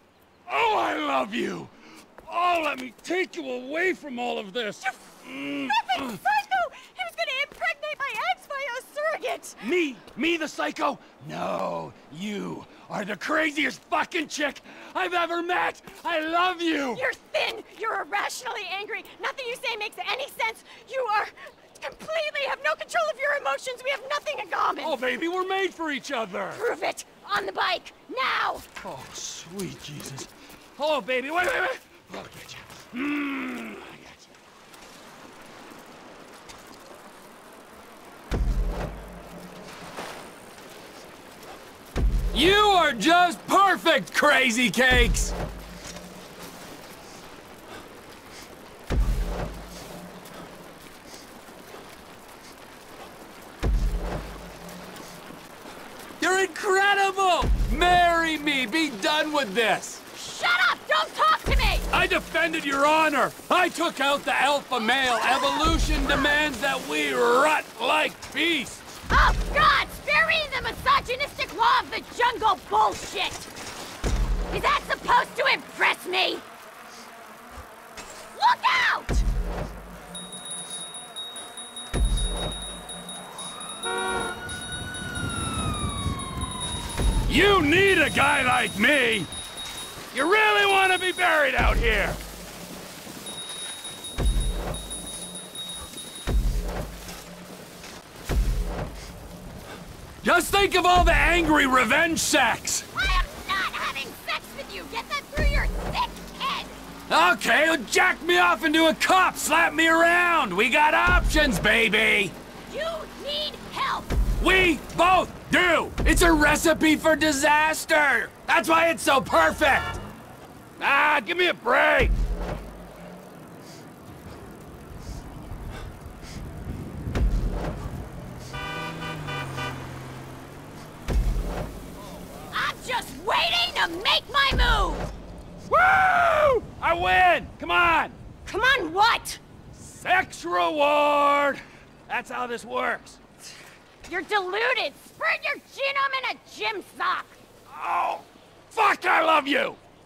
Oh, I love you! Oh, let me take you away from all of this! You psycho! He was gonna impregnate my ex by a surrogate! Me? Me the psycho? No, you are the craziest fucking chick I've ever met! I love you! You're thin! You're irrationally angry! Nothing you say makes any sense! You are completely have no control of your emotions! We have nothing in common! Oh, baby, we're made for each other! Prove it! On the bike! Now! Oh, sweet Jesus. Oh, baby, wait, wait, wait! Oh, I'll get you. Mmm, I got you. You are just perfect, Crazy Cakes! With this! Shut up! Don't talk to me! I defended your honor! I took out the alpha male. Evolution demands that we rut like beasts! Oh, God! Spare me the misogynistic law of the jungle bullshit! Is that supposed to impress me? Look out! You need a guy like me! You really want to be buried out here? Just think of all the angry revenge sex! I am not having sex with you! Get that through your thick head! Okay, well, jack me off into a cup, slap me around! We got options, baby! You need help! We both do! It's a recipe for disaster! That's why it's so perfect! Ah, give me a break! I'm just waiting to make my move! Woo! I win! Come on! Come on, what? Sex reward! That's how this works. You're deluded! Spread your genome in a gym sock! Oh, fuck, I love you!